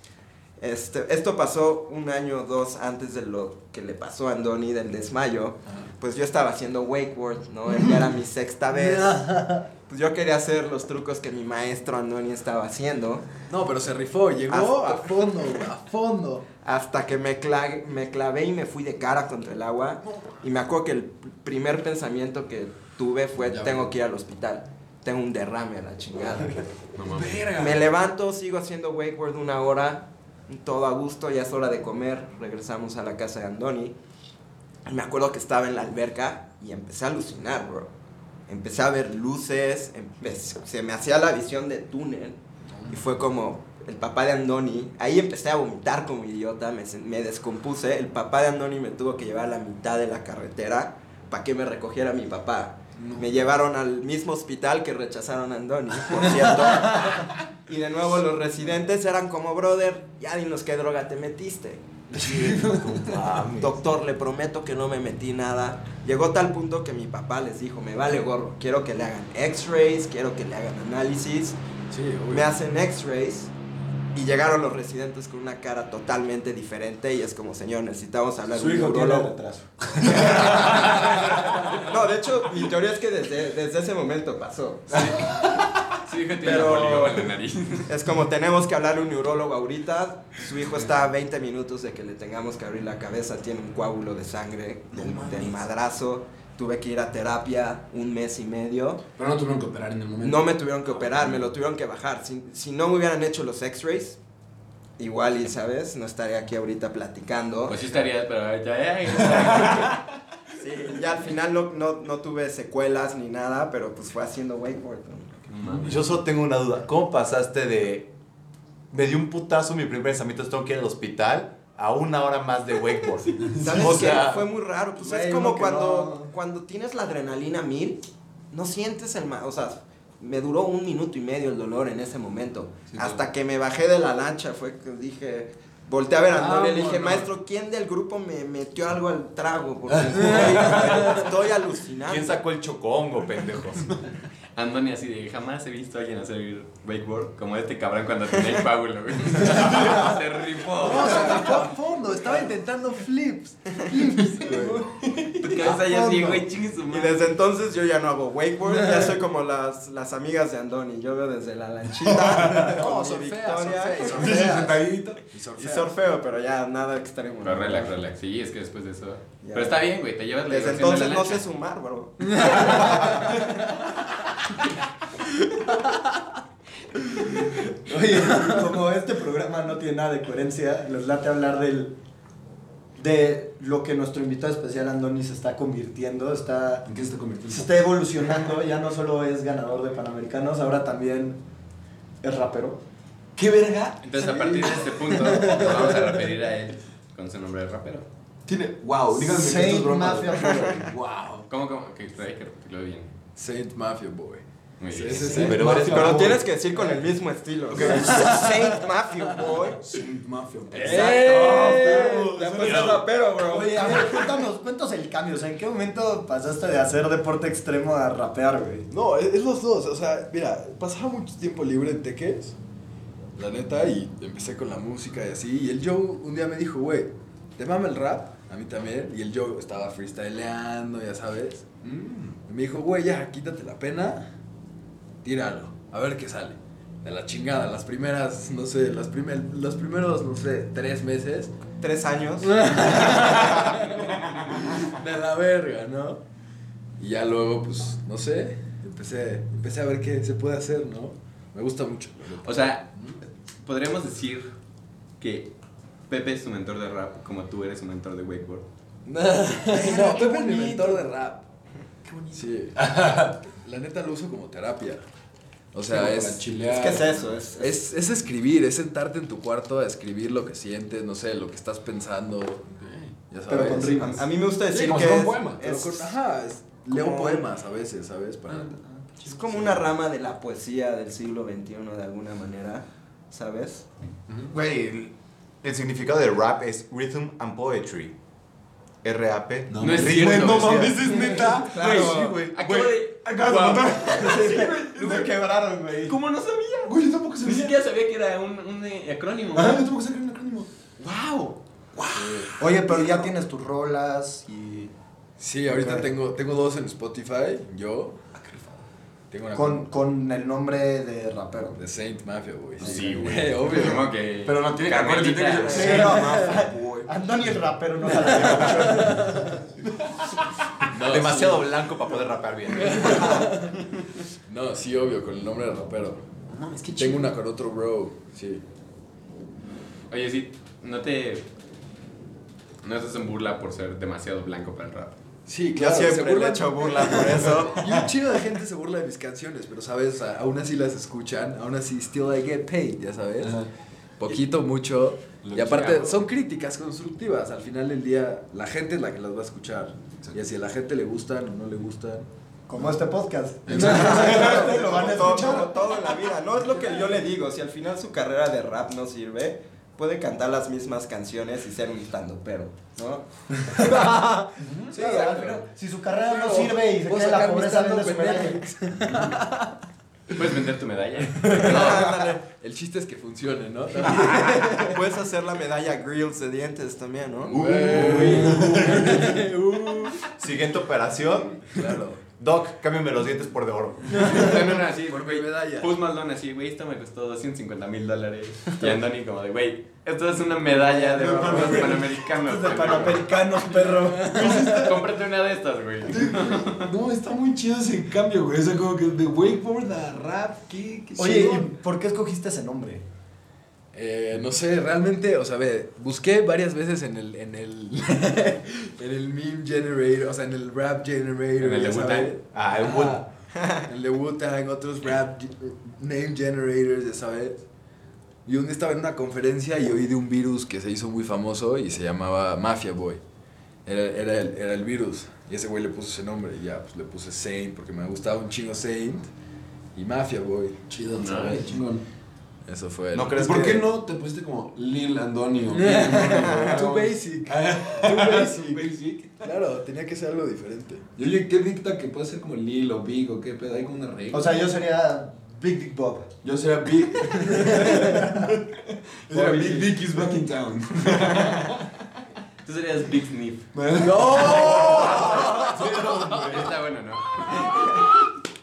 Este, esto pasó un año o dos antes de lo que le pasó a Andoni del desmayo. Pues yo estaba haciendo wakeboard, ¿no? Ya era mi sexta vez. Pues yo quería hacer los trucos que mi maestro Andoni estaba haciendo. No, pero se rifó, llegó Ah, a fondo, güey, a fondo. Hasta que me, cla- me clavé y me fui de cara contra el agua. Y me acuerdo que el primer pensamiento que tuve fue, Ya tengo veo. que ir al hospital. Tengo un derrame a la chingada. No mames. Me levanto, sigo haciendo wakeboard una hora, todo a gusto, ya es hora de comer. Regresamos a la casa de Andoni. Y Me acuerdo que estaba en la alberca y empecé a alucinar, bro. Empecé a ver luces, empe- se me hacía la visión de túnel y fue como, el papá de Andoni, ahí empecé a vomitar como idiota, me, sen- me descompuse, el papá de Andoni me tuvo que llevar a la mitad de la carretera para que me recogiera mi papá. Me llevaron al mismo hospital que rechazaron a Andoni, por cierto. y de nuevo los residentes eran como, brother, ya dinos qué droga te metiste. Doctor, le prometo que no me metí nada. Llegó tal punto que mi papá les dijo, me vale gorro, quiero que le hagan x-rays, quiero que le hagan análisis. Sí, Me hacen x-rays y llegaron los residentes con una cara totalmente diferente y es como, señor, necesitamos hablar Su con un hijo tiene neurólogo". retraso. No, de hecho, mi teoría es que desde, desde ese momento pasó. Sí, dije, tiene Pero- polio en la nariz. Es como, tenemos que hablar a un neurólogo ahorita, su hijo está a 20 minutos de que le tengamos que abrir la cabeza, tiene un coágulo de sangre del, del madrazo. Tuve que ir a terapia un mes y medio. Pero no tuvieron que operar en el momento. No me tuvieron que operar, me lo tuvieron que bajar. Si, si no me hubieran hecho los x-rays, igual y, ¿sabes? No estaría aquí ahorita platicando. Pues sí estaría, pero ahorita, eh, eh. Sí, ya al final no, no, no tuve secuelas ni nada, pero pues fue haciendo wakeboard. ¿no? No mames. Yo solo tengo una duda. ¿Cómo pasaste de. Me dio un putazo mi primer pensamiento, tengo que ir al hospital, a una hora más de wakeboard? ¿Sabes o qué? sea, fue muy raro. Pues Güey, es como uno que cuando, no- cuando tienes la adrenalina mil, no sientes el mal. O sea, me duró un minuto y medio el dolor en ese momento. Hasta que me bajé de la lancha, fue que dije. Volteé a ver a Antonio y le dije, Vámonos. maestro, ¿quién del grupo me metió algo al trago? Porque estoy, estoy alucinando. ¿Quién sacó el chocongo, pendejos? Andoni así de jamás he visto a alguien hacer wakeboard como este cabrón cuando tenía el Paulo, güey. Se rifó. No, se tapó a fondo, estaba intentando flips. Flips, güey. Tu cabeza ya así, güey, chingue su Y madre. desde entonces yo ya no hago wakeboard, ya soy como las, las amigas de Andoni. Yo veo desde la lanchita, con mi victoria Sí, sí, sentadito. y surfeo, pero ya nada extremo. Pero relax, relax. Sí, es que después de eso. Ya. Pero está bien, güey, te llevas la Desde diversión de entonces la no lancha. sé sumar, bro. Oye, como este programa no tiene nada de coherencia, les late hablar del de lo que nuestro invitado especial Andoni se está convirtiendo, está ¿En qué se te convirtió? se está evolucionando, ya no solo es ganador de Panamericanos, ahora también es rapero. ¿Qué verga? Entonces, a partir de este punto, nos vamos a referir a él con su nombre de rapero. Tiene. Wow, díganme que esto Saint es broma. Mafia Boy. Wow. ¿Cómo, cómo? Que hay que repetirlo bien. Saint Mafia Boy. Muy Sí, bien. sí, sí. Saint pero Mafia eres- Pero Boy. tienes que decir con el mismo estilo. Saint Matthew, boy. Saint Mafia. Boy. Eh, Exacto. Ya Después es rapero, bro. Oye, a ver, cuéntanos, cuéntanos el cambio, o sea, ¿en qué momento pasaste de hacer deporte extremo a rapear, güey? No, es, es los dos. O sea, mira, pasaba mucho tiempo libre en Teques, la neta, y empecé con la música y así. Y el Joe un día me dijo, güey, ¿te mama el rap? A mí también. Y el Joe estaba freestyleando, ya sabes. Y me dijo, güey, ya, quítate la pena, tíralo, a ver qué sale. De la chingada, las primeras, no sé, las primer- los primeros, no sé, tres meses, Tres años. de la verga, ¿no? Y ya luego, pues, no sé, empecé, empecé a ver qué se puede hacer, ¿no? Me gusta mucho. la neta. O sea, podríamos decir que Pepe es tu mentor de rap, como tú eres un mentor de wakeboard. No, Pepe es mi mentor de rap. Qué bonito. Sí. La neta lo uso como terapia. O sea, Como para es, chilear. ¿Qué es eso? Es, es, es escribir, es sentarte en tu cuarto a escribir lo que sientes, no sé, lo que estás pensando. Ya sabes. Pero con rimas. a, a mí me gusta Sí, decir como que si fuera un es, poema, Pero es- con- ajá, es- leo como- poemas a veces, ¿sabes? Para, es como una rama de la poesía del siglo XXI de alguna manera, ¿sabes? Güey, el, el significado de rap es Rhythm and Poetry. RAP. No es Ritmo y cierto. poesía. es neta. Güey, sí, güey. Acabo Güey, de. acabas de Guau. matar. Sí, güey. Me quebraron, güey. ¿Cómo no sabía? Güey, yo tampoco Ni sabía. siquiera sabía que era un, un eh, acrónimo. Ah, yo tampoco sabía que era un acrónimo. ¡Wow! Ah. Oye, pero ya tienes tus rolas y Sí, ahorita Ok. tengo, tengo dos en Spotify, yo. Tengo una con, con el nombre de rapero. de Saint Mafia, güey. Sí, güey. Eh, Obvio. Como que. Pero no tiene que ver, Carmelita. tiene que- Sí, Saint no. Mafia Boy. Andoni el rapero no la veo. No, demasiado blanco para poder rapear bien. sí. No, sí, obvio, con el nombre de rapero. No mames, qué Tengo chido. una con otro bro, sí. Oye, sí, no te. No estás en burla por ser demasiado blanco para el rap. Sí, Yo claro. se siempre le burlan- he hecho burla por eso. Y un chino de gente se burla de mis canciones, pero sabes, A- aún así las escuchan, aún así still I get paid, ya sabes. Poquito, mucho. Lo y aparte, que hago. son críticas constructivas. Al final del día, la gente es la que las va a escuchar. Y si a la gente le gustan o no le gustan. Como este podcast. Lo Lo van a todo, escuchar. como todo en la vida, ¿no? Es lo que yo le digo, si al final su carrera de rap no sirve, puede cantar las mismas canciones y ser un stand pero, ¿no? Sí, Claro, al final, si su carrera no sirve y se Vos queda en la sacar mi pobreza, stand-up vende su en medalla. Netflix. Puedes vender tu medalla. El chiste es que funcione, ¿no? Puedes hacer la medalla Grills de dientes también, ¿no? Siguiente operación. Claro. Doc, cámbiame los dientes por de oro. No, no, no, así, Por mi güey. medalla. Post Malone así, güey, esto me costó 250 mil dólares. Y Andoni como de, güey, esto es una medalla de los panamericanos. De güey. panamericanos, perro. Cómprate una de estas, güey. No, está muy chido ese cambio, güey. O sea, como que de wakeboard a rap, ¿qué? qué Oye, ¿y chingón. por qué escogiste ese nombre? Eh, no sé, realmente, o sea, ve, busqué varias veces en el, en el, en el meme generator, o sea, en el rap generator. En el ya de sabes. Wu-Tang. Ah, el wood. Ajá. El de Wu-Tang, otros rap ge- name generators, ya sabes. Y un día estaba en una conferencia y oí de un virus que se hizo muy famoso y se llamaba Mafia Boy. Era, era el, era el virus. Y ese güey le puso ese nombre. Y ya, pues le puse Saint porque me gustaba un chingo Saint. Y Mafia Boy. Chido, No, ¿sabes? es Chingón. Eso fue. el- No crees ¿Por que- qué no te pusiste como Lil Andonio? Too basic. Too basic. basic. Claro, tenía que ser algo diferente. Y oye, ¿qué dicta que puede ser como Lil o Big o qué pedo? Hay como una regla. O sea, yo sería Big Dick Bob. yo sería Big. yo sería Bobby. Big Dick is back in town. Tú serías Big Sniff. Está bueno, ¿no?